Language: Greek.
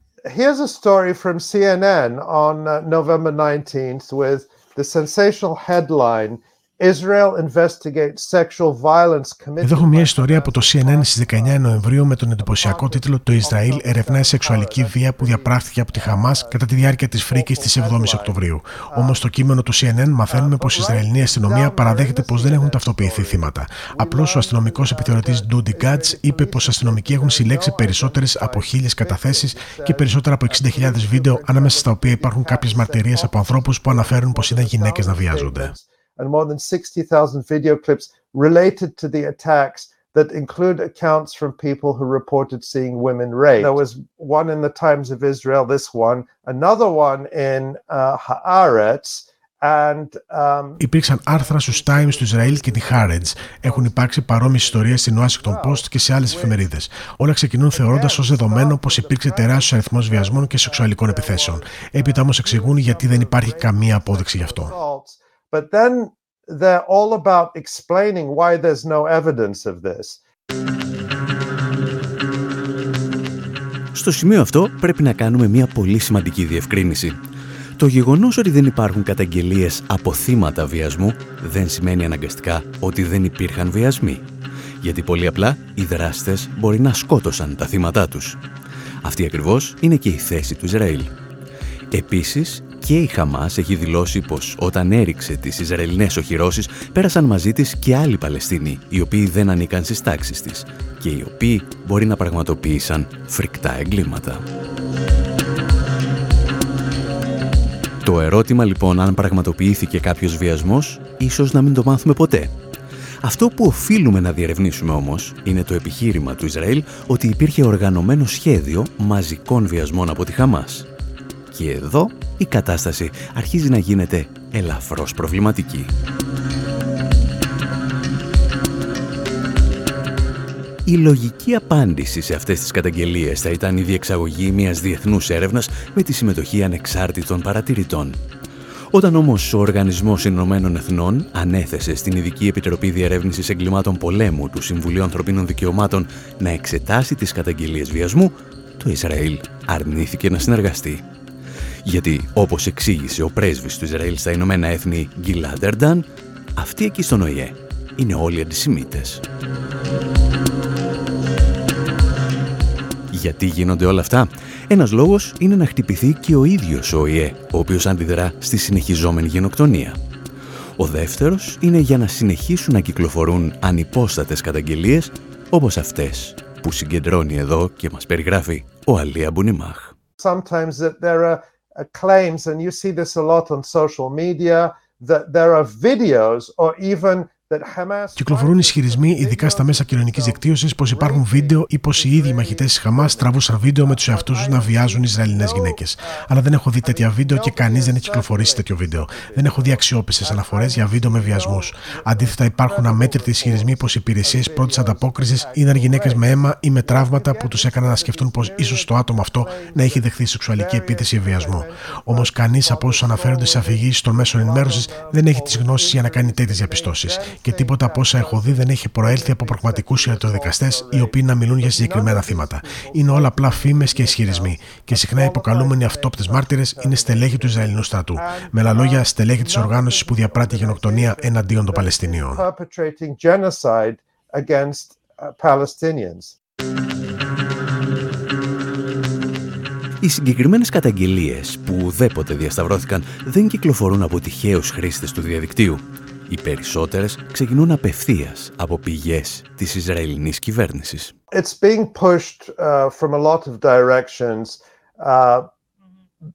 Here's a story from CNN on uh, November 19th with the sensational headline Εδώ έχω μια ιστορία από το CNN στις 19 Νοεμβρίου με τον εντυπωσιακό τίτλο «Το Ισραήλ ερευνάει σεξουαλική βία που διαπράχθηκε από τη Χαμάς κατά τη διάρκεια της φρίκης της 7ης Οκτωβρίου». Όμως στο κείμενο του CNN μαθαίνουμε πως η Ισραηλινή αστυνομία παραδέχεται πως δεν έχουν ταυτοποιηθεί θύματα. Απλώς ο αστυνομικός επιθεωρητής Ντούντι Γκάτς είπε πως οι αστυνομικοί έχουν συλλέξει περισσότερες από χίλιες καταθέσεις και περισσότερα από 60.000 βίντεο ανάμεσα στα οποία υπάρχουν κάποιες μαρτυρίες από ανθρώπους που αναφέρουν πως είδαν γυναίκες να βιάζονται. And more than 60,000 video clips related to the attacks that include accounts from people who reported seeing women raped. There was one in the Times of Israel, this one, another one in uh, Haaretz. And, um... Υπήρξαν άρθρα στους Times του Ισραήλ και τη Haaretz. Έχουν υπάρξει παρόμοιες ιστορίες στην Washington Post και σε άλλες εφημερίδες. Όλα ξεκινούν θεωρώντας ως δεδομένο πως υπήρξε τεράστιος αριθμός βιασμών και σεξουαλικών επιθέσεων. Έπειτα όμως εξηγούν γιατί δεν υπάρχει καμία απόδειξη γι' αυτό. But then they're all about explaining why there's no evidence of this. Στο σημείο αυτό πρέπει να κάνουμε μια πολύ σημαντική διευκρίνηση. Το γεγονός ότι δεν υπάρχουν καταγγελίες από θύματα βιασμού δεν σημαίνει αναγκαστικά ότι δεν υπήρχαν βιασμοί. Γιατί πολύ απλά οι δράστες μπορεί να σκότωσαν τα θύματά τους. Αυτή ακριβώς είναι και η θέση του Ισραήλ. Επίσης, και η Χαμάς έχει δηλώσει πως όταν έριξε τις Ισραηλινές οχυρώσεις πέρασαν μαζί της και άλλοι Παλαιστίνοι οι οποίοι δεν ανήκαν στις τάξεις της και οι οποίοι μπορεί να πραγματοποίησαν φρικτά εγκλήματα. Το ερώτημα λοιπόν αν πραγματοποιήθηκε κάποιος βιασμός ίσως να μην το μάθουμε ποτέ. Αυτό που οφείλουμε να διερευνήσουμε όμως είναι το επιχείρημα του Ισραήλ ότι υπήρχε οργανωμένο σχέδιο μαζικών βιασμών από τη Χαμάς. Και εδώ η κατάσταση αρχίζει να γίνεται ελαφρώς προβληματική. Η λογική απάντηση σε αυτές τις καταγγελίες θα ήταν η διεξαγωγή μιας διεθνούς έρευνας με τη συμμετοχή ανεξάρτητων παρατηρητών. Όταν όμως ο Οργανισμός Ηνωμένων Εθνών ανέθεσε στην Ειδική Επιτροπή Διερεύνησης Εγκλημάτων Πολέμου του Συμβουλίου Ανθρωπίνων Δικαιωμάτων να εξετάσει τις καταγγελίες βιασμού, το Ισραήλ αρνήθηκε να συνεργαστεί. Γιατί, όπως εξήγησε ο πρέσβης του Ισραήλ στα Ηνωμένα Έθνη Γκίλαντ Ερντάν, αυτοί εκεί στον ΟΗΕ είναι όλοι αντισημίτες. Γιατί γίνονται όλα αυτά; Ένας λόγος είναι να χτυπηθεί και ο ίδιος ο ΟΗΕ, ο οποίος αντιδρά στη συνεχιζόμενη γενοκτονία. Ο δεύτερος είναι για να συνεχίσουν να κυκλοφορούν ανυπόστατες καταγγελίες όπως αυτές που συγκεντρώνει εδώ και μας περιγράφει ο Αλία Μπουνιμάχ. Sometimes that there are Uh, Uh, claims, and you see this a lot on social media, that there are videos or even Κυκλοφορούν ισχυρισμοί, ειδικά στα μέσα κοινωνικής δικτύωσης, πως υπάρχουν βίντεο ή πως οι ίδιοι μαχητές της Χαμάς τραβούσαν βίντεο με τους εαυτούς του να βιάζουν Ισραηλινές γυναίκες. Αλλά δεν έχω δει τέτοια βίντεο και κανείς δεν έχει κυκλοφορήσει τέτοιο βίντεο. Δεν έχω δει αξιόπιστε αναφορές για βίντεο με βιασμούς. Αντίθετα, υπάρχουν αμέτρητοι ισχυρισμοί πως οι υπηρεσίες πρώτης ανταπόκρισης είδαν γυναίκες με αίμα ή με τραύματα που τους έκαναν να σκεφτούν πως ίσως το άτομο αυτό να έχει δεχθεί σεξουαλική επίθεση ή βιασμό. Όμως, κανείς από όσους αναφέρονται σε αφηγήσεις των μέσων ενημέρωσης δεν έχει τις γνώσεις για να κάνει τέτοιες διαπιστώσεις και τίποτα από όσα έχω δει δεν έχει προέλθει από πραγματικού ιατροδικαστές οι οποίοι να μιλούν για συγκεκριμένα θύματα. Είναι όλα απλά φήμες και ισχυρισμοί. Και συχνά οι υποκαλούμενοι αυτόπτες μάρτυρες είναι στελέχη του Ισραηλινού στρατού. Με άλλα λόγια, στελέχη της οργάνωσης που διαπράττει γενοκτονία εναντίον των Παλαιστινίων. Οι συγκεκριμένες καταγγελίες που ουδέποτε διασταυρώθηκαν δεν κυκλοφορούν από τυχαίους χρήστες του διαδικτύου. Οι περισσότερες ξεκινούν απευθείας από πηγές της Ισραηλινής κυβέρνησης. It's being pushed uh, from a lot of directions. Uh,